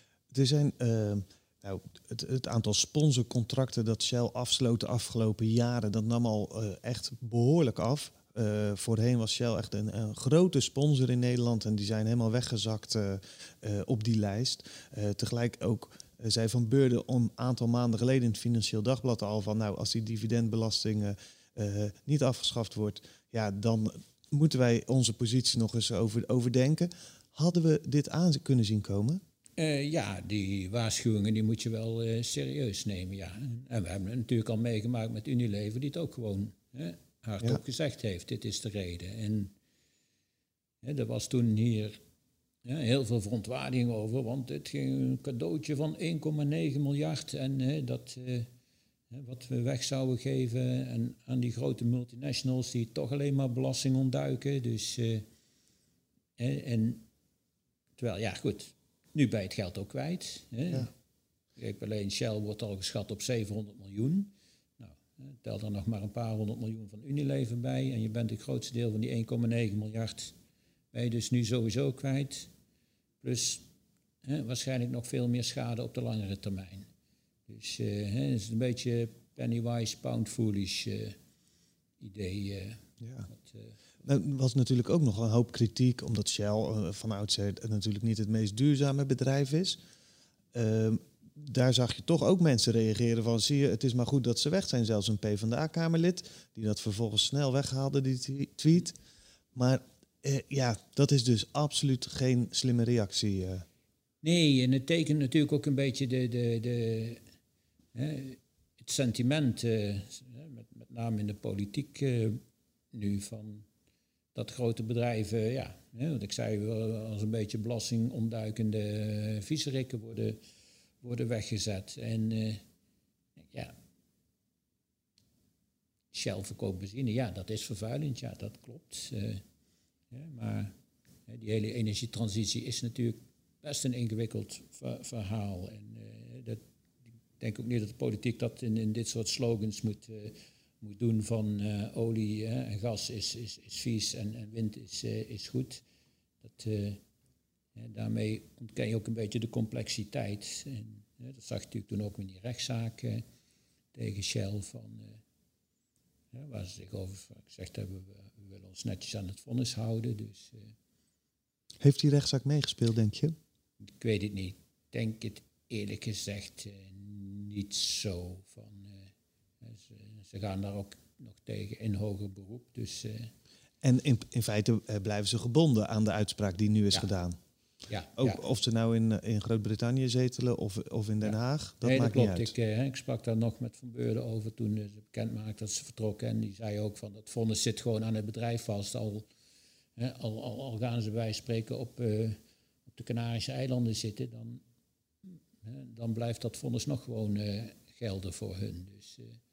Er zijn uh, nou, het, het, aantal sponsorcontracten dat Shell afsloot de afgelopen jaren, dat nam al uh, echt behoorlijk af. Uh, voorheen was Shell echt een, een, grote sponsor in Nederland en die zijn helemaal weggezakt op die lijst. tegelijk ook zei Van Beurden een aantal maanden geleden in het Financieel Dagblad al van nou als die dividendbelasting niet afgeschaft wordt, ja dan moeten wij onze positie nog eens over, overdenken. Hadden we dit aan kunnen zien komen? Uh, ja, die waarschuwingen die moet je wel uh, serieus nemen. Ja. En we hebben het natuurlijk al meegemaakt met Unilever, die het ook gewoon hè, hardop ja. gezegd heeft: dit is de reden. En hè, er was toen hier hè, heel veel verontwaardiging over, want het ging een cadeautje van 1,9 miljard. En dat. Uh, wat we weg zouden geven en aan die grote multinationals die toch alleen maar belasting ontduiken. Dus, uh, en, terwijl, ja goed, nu bij het geld ook kwijt. Hè. Ja. Kijk, alleen Shell wordt al geschat op 700 miljoen. Nou, tel er nog maar een paar honderd miljoen van Unilever bij en je bent het grootste deel van die 1,9 miljard ben je dus nu sowieso kwijt. Plus hè, waarschijnlijk nog veel meer schade op de langere termijn. Dus uh, hè, het is een beetje pennywise, pound foolish uh, idee. Uh, ja. Nou, er was natuurlijk ook nog een hoop kritiek, omdat Shell van oudsher natuurlijk niet het meest duurzame bedrijf is. Ehm, daar zag je toch ook mensen reageren van, zie je, het is maar goed dat ze weg zijn. Zelfs een PvdA-kamerlid, die dat vervolgens snel weghaalde, die tweet. Maar eh, ja, dat is dus absoluut geen slimme reactie. Nee, en het tekent natuurlijk ook een beetje de, de, de, het sentiment, uh, met, met name in de politiek nu, van dat grote bedrijven, ja, wat ik zei, als een beetje belastingontduikende viezerikken worden, worden weggezet. En ja, Shell verkoopt benzine, ja, dat is vervuilend, ja, dat klopt. Maar die hele energietransitie is natuurlijk best een ingewikkeld verhaal. En dat, denk ook niet dat de politiek dat in, in dit soort slogans moet, uh, moet doen van uh, olie en gas is, is, is vies en, en wind is, is goed. Dat, daarmee ontken je ook een beetje de complexiteit. En, dat zag je natuurlijk toen ook in die rechtszaak tegen Shell van waar ze zich over gezegd hebben, we, we, willen ons netjes aan het vonnis houden. Dus, uh, Heeft die rechtszaak meegespeeld, denk je? Ik weet het niet. Ik denk het eerlijk gezegd uh, niet zo. Van, uh, ze, ze, gaan daar ook nog tegen in hoger beroep. Dus, en in, in feite blijven ze gebonden aan de uitspraak die nu is ja. gedaan. Ja, ook, ja. Of ze nou in, in Groot-Brittannië zetelen of, of in Den Haag, dat nee, maakt dat niet klopt. uit. Ik, eh, ik sprak daar nog met Van Beurden over toen ze bekend maakte dat ze vertrokken. En die zei ook van dat vonnis zit gewoon aan het bedrijf vast. Al, hè, al, al, al gaan ze bij spreken op, uh, op de Canarische eilanden zitten, dan, dan blijft dat vonnis nog gewoon uh, gelden voor hun. Dus